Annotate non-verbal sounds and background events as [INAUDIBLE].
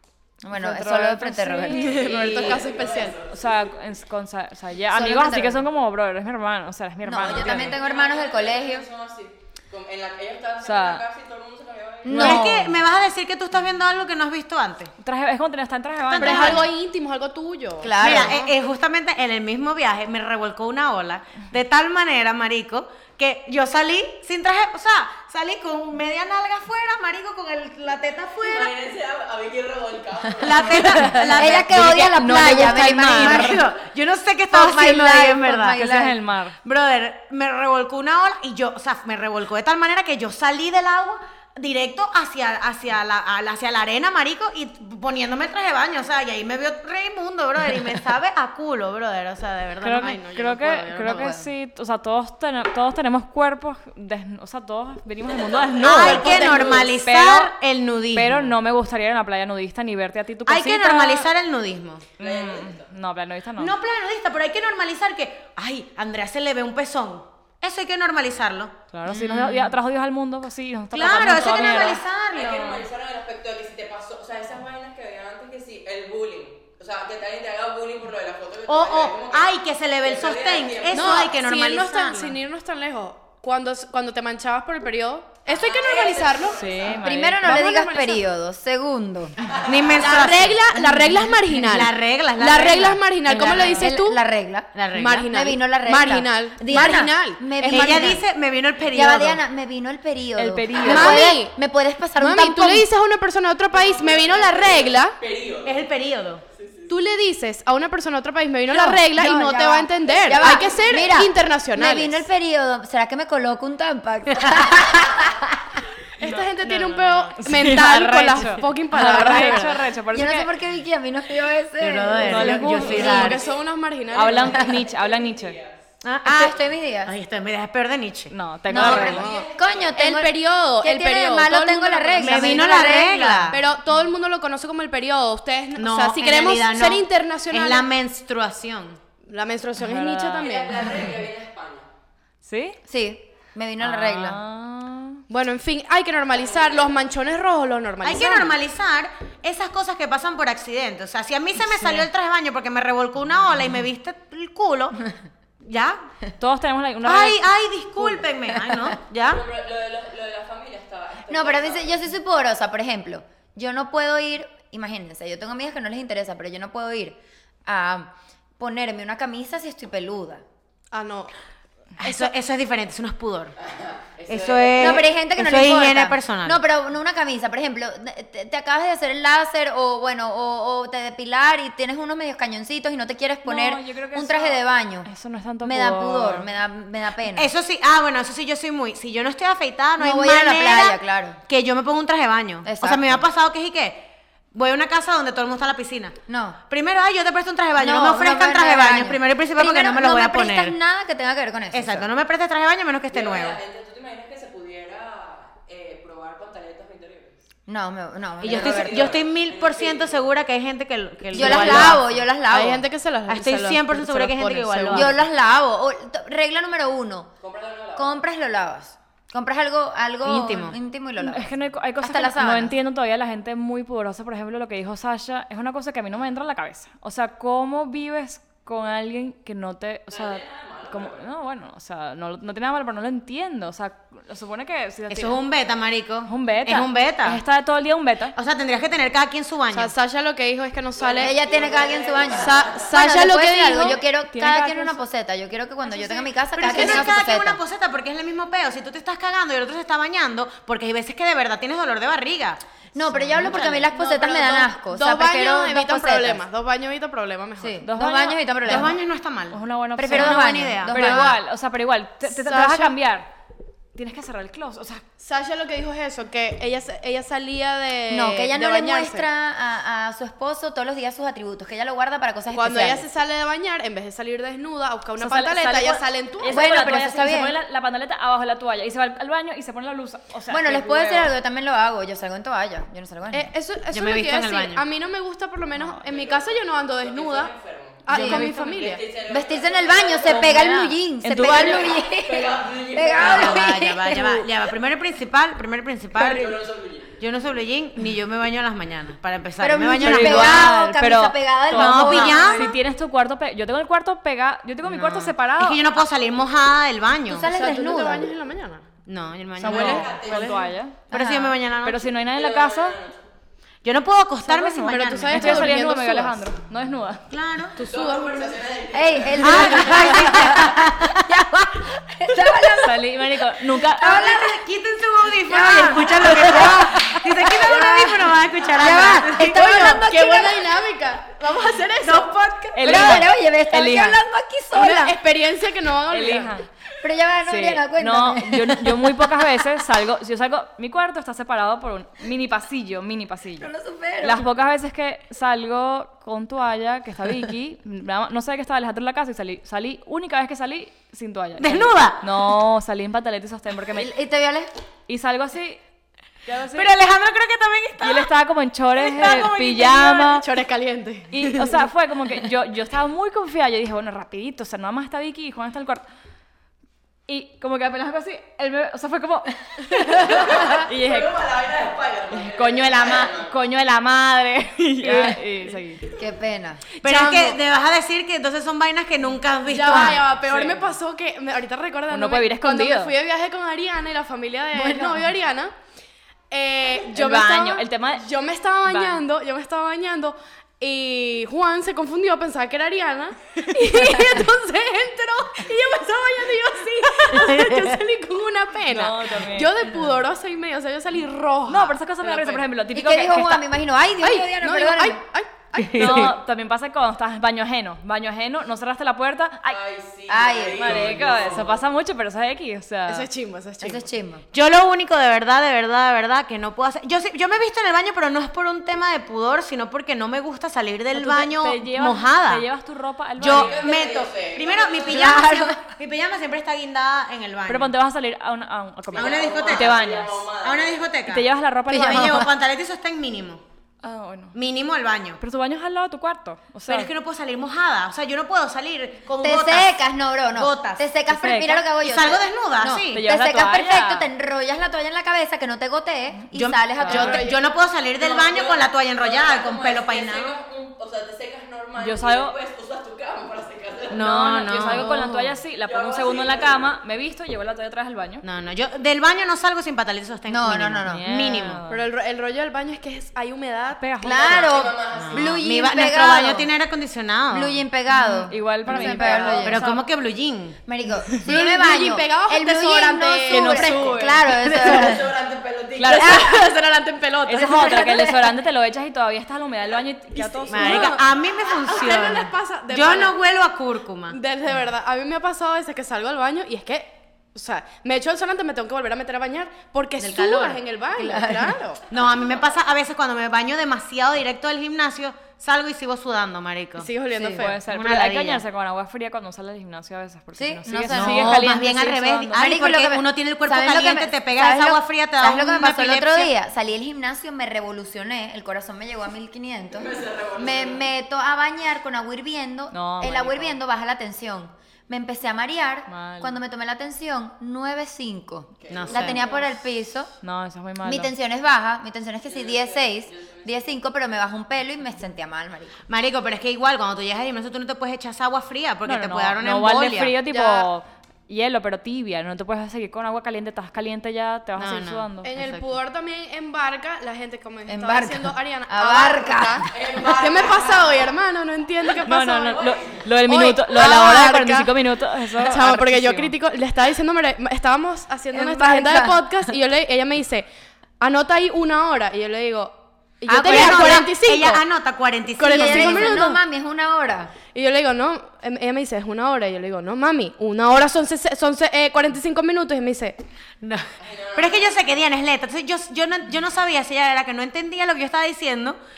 Bueno, Frente a solo Roberto, enfrente de sí. Roberto. Roberto es caso especial. O sea, en- con Sa- Sayer. Solo Amigos frente así a que son como, brother, es mi hermano. O sea, es mi No, hermano. yo ¿entiendes? también tengo hermanos del colegio. Son así. Como En la que ellos estaban O sea, en la casa y todo el mundo se cambiaba. de- No. No. Es que me vas a decir que tú estás viendo algo que no has visto antes. Traje, es cuando está en traje de baño. Pero es algo íntimo, es algo tuyo. Claro. Mira, eh, eh, justamente en el mismo viaje me revolcó una ola de tal manera, marico, que yo salí sin traje, o sea, salí con media nalga afuera, marico, con el- la teta afuera. Imagínense a, a Vicky revolcada. eh, La teta, la Ella teta- que odia la no le playa, gusta me el mar. imagino. Marico, yo no sé qué estaba Fuck my haciendo life, ahí, en fuck verdad. my Que ese es el mar. Brother, me revolcó una ola y yo, o sea, me revolcó de tal manera que yo salí del agua directo hacia, hacia, la, al- hacia la arena, marico, y poniéndome el traje de baño, o sea, y ahí me vio re inmundo, brother, y [LAUGHS] me sabe a culo, brother, o sea, de verdad. Creo no- que, ay, no, yo creo no que, puedo, yo no creo que puedo. sí, o sea, todos, ten- todos tenemos cuerpos, desn- o sea, todos venimos del mundo desnudo. Hay que Pero- normalizar el nudismo. Pero no me gustaría ir a la playa nudista ni verte a ti tu Hay que cosita. normalizar el nudismo. Mm, no, playa nudista no. No playa nudista, pero hay que normalizar que, ay, Andrea se le ve un pezón. Eso hay que normalizarlo. Claro, si nos dio- ya trajo Dios al mundo, pues sí. Nos está Claro, pasando eso hay toda que mierda. Hay que normalizarlo. normalizar en el aspecto de que si te pasó, o sea, esas vainas que había antes que sí, el bullying. O sea, que alguien te haga bullying por lo de la foto. que te O, salió, o, como Oh, ay, que se le ve el sostén. Eso hay que sin irnos, tan, normalizarlo. sin irnos tan lejos, cuando, cuando te manchabas por el periodo, eso hay que normalizarlo. Sí, marica. Primero no Vamos le a digas normalizar. periodo. Segundo, Ni La menstruación. regla, la regla es marginal. La regla es la la regla. regla es marginal. ¿Cómo la- lo dices el- tú? La regla. La regla. Marginal. Me vino la regla. Marginal. Diana, marginal. me Es vino- Ella marginal. dice, me vino el periodo. Ya va, Diana, me vino el periodo. El periodo. ¿Me Mami. puedes, me puedes pasar un Mami, tampón? tú le dices a una persona de otro país, me vino la regla. Periodo. Es el periodo. Tú le dices a una persona de otro país, me vino No, la regla y no ya te va a entender. Ya va. Hay que ser Mira, internacionales. Me vino el periodo. ¿Será que me coloco un [LAUGHS] tampax? Esta gente no, tiene no, un peo no, no. mental Sí, con las arrecho. fucking palabras. Arrecho, arrecho, por Yo no eso que sé por qué Vicky a mí no vio ese. Brother, No les yo- yo gusta. soy Sí, rara. Porque son unos marginales. hablan Nietzsche, hablan Nietzsche. Ah, Ah, estoy en mis días. Ay, estoy, mira, es peor de Nietzsche. No, tengo No, la pero- regla. Coño, tengo periodo, ¿Qué el tiene de periodo, malo todo el tengo mundo la lo regla. conoce. Me vino la regla. Pero todo el mundo lo conoce como el periodo. Ustedes, no, No, o sea, si en queremos realidad no. ser internacionales. Es la menstruación. la menstruación es Verdad. nicha La, la también. regla viene de España. ¿Sí? Sí, me vino la regla. Ah. Bueno, en fin, hay que normalizar los manchones rojos, los Hay normalizamos. que normalizar esas cosas que pasan por accidente. O sea, si a mí se me salió el traje de baño porque me revolcó una ola y me viste el culo, ¿ya? Todos tenemos la- una regla. Ay, ay, discúlpenme. Ay, no, No, ¿ya? pero lo, de los- lo de la familia estaba. estaba No, pero a mí pasado. se- yo sí soy pudorosa, por ejemplo. Yo no puedo ir, imagínense, yo tengo amigas que no les interesa, pero yo no puedo ir a ponerme una camisa si estoy peluda. Ah, no. Eso, eso es diferente, eso no es pudor. Eso Eso es. No, pero hay gente que no Eh, eso le es importa. higiene personal. No, pero no una camisa, por ejemplo, te, te acabas de hacer el láser o bueno, o, o te depilar y tienes unos medios cañoncitos y no te quieres poner yo creo que un eso- traje de baño. eso no es tanto Me da pudor. pudor, me da me da [LAUGHS] pena. Eso sí, ah, bueno, eso sí, yo soy muy. Si yo no estoy afeitada, no, No hay voy a ir manera a la playa, claro. que yo me ponga un traje de baño. O sea, Exacto. me ha pasado que es y que voy a una casa donde todo el mundo está en la piscina. No. Primero, ay, yo te presto un traje de baño. No, me ofrezcan no me- traje de no me baño. Primero y principal porque no me lo voy a No prestas poner. nada que tenga que ver con eso. Exacto, o sea. no me prestes traje de baño a menos que esté Pero nuevo. la gente, ¿Tú te imaginas que se pudiera eh, probar pantaletas interiores? No, me- no. me Y yo da estoy, vergüenza. yo estoy mil por ciento segura que hay gente que, lo- que yo igual las lo lavo, hace. yo las lavo. Hay gente que se las Ah, estoy se las- 100% se segura las que hay gente pone, que igual lo seguro. hace. Yo las lavo. O- t- regla número uno. Cómpralo no la Compras, lo lavas. Compras algo, algo Íntimo. y lo lavas. Es que no hay, co- hay cosas Hasta que las no- no sábanas. entiendo todavía la gente muy pudorosa. Por ejemplo, lo que dijo Sasha es una cosa que a mí no me entra en la cabeza. O sea, ¿cómo vives con alguien que no te... O sea, como, no, bueno, o sea, no, no tiene nada malo, pero no lo entiendo. O sea, lo supone que si lo Eso es tiras- un beta, marico. es un beta. Es un beta. Es estar todo el día un beta. O sea, tendrías que tener cada quien su O baño. sea, Sasha lo que dijo es que no sale. Ella tiene cada quien su baño. Sa- Bueno, Sasha te lo puedo que decir algo, dijo- Yo quiero Tiene cada cada quien quien una su- poseta. Yo quiero que cuando yo tenga mi casa, Pero cada es que quien no tenga es cada su quien poseta. una poseta porque es el mismo peo. Si tú te estás cagando y el otro se está bañando, porque hay veces que de verdad tienes dolor de barriga. No, pero yo hablo porque a mí las posetas pero me dan dos- asco. O sea, Dos prefiero baños dos evitan posetas. problemas. Dos baños evitan problemas mejor. Sí, dos Dos baños baños- evitan Los problemas. baños no está mal. Es una buena opción. Ah. Prefiero una dos buena baños. idea. dos pero baños. igual, o sea, pero igual, te, te- te vas a Sasha- cambiar. Tienes que cerrar el closet. O sea, Sasha lo que dijo es eso, que ella, sa- ella salía de. No, que ella eh, de no le bañarse. muestra a, a su esposo todos los días sus atributos, que ella lo guarda para cosas Cuando ella se especiales. sale de bañar, en vez de salir desnuda a buscar una o sea, sale- pantaleta, sale ella con- sale en tu. ella sale Bueno, con la pero toalla eso está así, y bien. Se pone la, la pantaleta abajo de la toalla y se va al, al baño y se pone la blusa. O sea, Bueno, qué les puedo decir hueva. algo, yo también lo hago, yo salgo en toalla, yo no salgo en Eh, eso eso es Yo lo me he que visto iba a en el decir. baño. A mí no me gusta, por lo menos en mi casa, yo no ando desnuda. enfermo. Ah, Yo me con he mi visto- familia. Vestirse en el baño, se Con pega el humedad. blue jean, En se tu pega el baño. blue jean. Pega, Luigi, Pegado. pega. Ya va, ya va, [LAUGHS] ya va, ya va. Primero el principal, primero el principal. Yo no soy Luigi. Yo no soy blue jean, ni yo me baño en las mañanas, para empezar. Pero me baño en blue las jean mañanas. pegado, camisa pegada del todo- No, pijama. Si tienes tu cuarto pe- yo tengo el cuarto pegado, yo tengo mi cuarto separado. Es que yo no puedo salir mojada del baño. Tú sales- O sea, ¿tú no te desnuda. bañas en la mañana? No, yo me O baño sea, en huele- la mañana. con toalla. Pero si yo me baño en la Pero noche. si no hay nadie en la casa, Yo no puedo acostarme sin pero bañarme. tú sabes que que yo salía durmiendo desnuda, Miguel sudas. Alejandro, no desnuda. Claro. [LAUGHS] Dos conversaciones de- Ey, el Ah, ya va. Estaba [LAUGHS] hablando- Salí, marico, nunca Quítense un audífono y escuchan lo que sea. Si se quitan un audífono, van a escuchar Ya algo. va, estaba hablando aquí. ¡Qué buena dinámica! Vamos a hacer eso. Dos podcasts. Elija, Brother, oye, me estaba aquí elija. hablando aquí Una eh. sola. experiencia que no van a olvidar. elija. Pero ya va, no Sí. me la cuenta. No, yo, yo muy pocas veces salgo, yo salgo, mi cuarto está separado por un mini pasillo, mini [LAUGHS] pasillo. No lo supero. Las pocas veces que salgo con toalla, que está Vicky, [LAUGHS] nada más- no sé de qué estaba Alejandro en la casa y salí, salí, única vez que salí sin toalla. ¿Desnuda? No, salí en pantaleta y sostén porque me... ¿Y y te violes? Y salgo así, y hago así, Pero Alejandro creo que también y está. él estaba como en chores, Él estaba eh, como en pijama, Chores calientes. y, o sea, fue como que yo, yo estaba muy confiada. Yo dije, bueno, rapidito, o sea, nada más está Vicky y Juan está en el cuarto. Y como que apenas algo así, él me, o sea, fue como... [LAUGHS] y dije, Fue como la vaina de Spider-Man. coño de la, ma- coño de la madre. [LAUGHS] y, ya, y seguí. Qué pena. Pero Chango. es que te vas a decir que entonces son vainas que nunca has visto. Ya va, ya va. Peor Sí. me pasó que me- ahorita recordando. Uno puede vivir Cuando me escondido. fui de viaje con Ariana y la familia de novio Ariana. eh, yo El me baño, estaba, el tema de- Yo me estaba Baño. bañando, yo me estaba bañando y Juan se confundió, pensaba que era Ariana [LAUGHS] y entonces entró y yo me estaba bañando y yo así. O sea, yo salí con una pena. No, también. yo de pudorosa y medio, o sea, yo salí roja. No, pero esas cosas de me la dan risa. Por pena. ejemplo, lo ¿Y típico qué que- dijo que Juan? está- Me imagino, ay, Dios mío, Ay, Diana, no, digo, perdóname. ay, ay, ay. [LAUGHS] No, también pasa cuando estás en baño ajeno. Baño ajeno, no cerraste la puerta. Ay, Ay, sí. Ay, marico, eso pasa mucho, pero eso es X, o sea... Eso es chimbo, eso es chimbo. Eso es chimba. Yo lo único de verdad, de verdad, de verdad que no puedo hacer. Yo, sí- yo me he visto en el baño, pero no es por un tema de pudor, sino porque no me gusta salir del Tú te- baño te llevas- mojada. Te llevas tu ropa al baño. Yo Marica, meto. yo sé. Primero, mi pijama, Claro. siempre, mi pijama siempre está guindada en el baño. Pero ponte, vas a salir a, una, a, un- a comer. A una discoteca. Y te bañas. a una discoteca. Y te llevas la ropa al Me baño. llevo pantaleta y sostén mínimo. Ah, bueno. Mínimo el baño. Pero tu baño es al lado de tu cuarto. O sea, Pero es que no puedo salir mojada. O sea, yo no puedo salir con Te gotas. secas, no, bro, no. Gotas. Te secas, Te pero mira secas. lo que hago Y yo. salgo Te- desnuda, no, sí. Te Te llevas la secas toalla. perfecto, te enrollas la toalla en la cabeza que no te gotees y sales a tu yo, te- yo no puedo salir del baño con la toalla enrollada, con Como pelo es, te peinado. secas un- O sea, te secas normal. Yo y salgo- Después usas tu cama para secarse. no, No, no, Yo no. salgo con la toalla así, la Yo pongo un hago segundo en así. la cama, me visto, llevo la toalla atrás del baño. No, no, yo del baño no salgo sin pantaleta y sostén. No, mínimo. no, no, no. Mínimo. Pero el, ro- el rollo del baño es que es- hay humedad. Pegajoso. Claro. No, Blue Mi jean ba- nuestro pegado. baño tiene aire acondicionado. Blue jean pegado. Mm, Igual para No mí. se me pega el rollo. Pero ¿cómo que blue jean? Marico, si Blue- yo me blue jean baño, pegado o el blue jean no desodorante sube. que no sube. Claro, [LAUGHS] eso Desodorante [LAUGHS] [LAUGHS] pelotita. Claro, Desodorante en pelota. esa es otra, que el desodorante te lo echas y todavía estás a la humedad del baño y te queda todo sucio. Marica, a mí me ustedes no funciona. les pasa? De yo pana. no huelo a cúrcuma. De, de verdad, a mí me ha pasado desde que salgo al baño y es que, o sea, me echo el sonante, me tengo que volver a meter a bañar porque Del sudas calor. en el baño, Claro. claro. No, a mí me pasa a veces cuando me baño demasiado directo del gimnasio, salgo y sigo sudando, marico. Y sigues oliendo Sí, feo. Puede ser, Una pero hay que ladilla. bañarse con agua fría cuando sale del gimnasio a veces, porque Sí, si no no sigues, sé. sigues No, caliente, más bien al sigues revés. sudando. Ay, Marico, porque lo que me- uno tiene el cuerpo ¿sabes lo que me- caliente, te pega sabes esa lo- agua fría, te da ¿Sabes lo que me una pasó el otro epilepsia? día? Salí del gimnasio, me revolucioné, el corazón me llegó a 1500. me meto a bañar con agua hirviendo, No, el marico. agua hirviendo baja la tensión. Me empecé a marear Mal. cuando me tomé la tensión 9.5. No la sé. tenía por el piso. No, eso es muy malo. Mi tensión es baja, mi tensión es que sí 10.6, 10.5, pero me bajó un pelo y me sentía mal, marico. Marico, pero es que igual, cuando tú llegas al gimnasio, tú no te puedes echar esa agua fría porque No, no, te no, puede dar una no embolia. balde frío tipo Ya. hielo, pero tibia. No te puedes seguir con agua caliente. Estás caliente ya, te vas a No, seguir no. sudando. En el Exacto. pudor también embarca la gente, como estaba Embarca. diciendo Ariana. Abarca. ¿Qué me pasa hoy, hermano? No entiendo qué No, pasa no, hoy. no. Lo, lo del Hoy minuto, lo de la hora de abarca. 45 minutos. Eso Chamo, porque yo arrechísimo. critico, le estaba diciendo, Mare- estábamos haciendo nuestra Embarca. agenda de podcast y yo le, ella me dice, anota ahí una hora. Y yo le digo, y yo Ah, pero tenía anota- 45. Ella ah, anota 45. Y ella 45 dice, minutos. No, mami, es una hora. Y yo le digo, no, em- ella me dice, es una hora. Y yo le digo, no, mami, una hora son, ses- son se- eh, 45 minutos. Y me dice, No. Pero es que yo sé que Diana es letra. Entonces yo, yo, no, yo no sabía si ella era la que no entendía lo que yo estaba diciendo.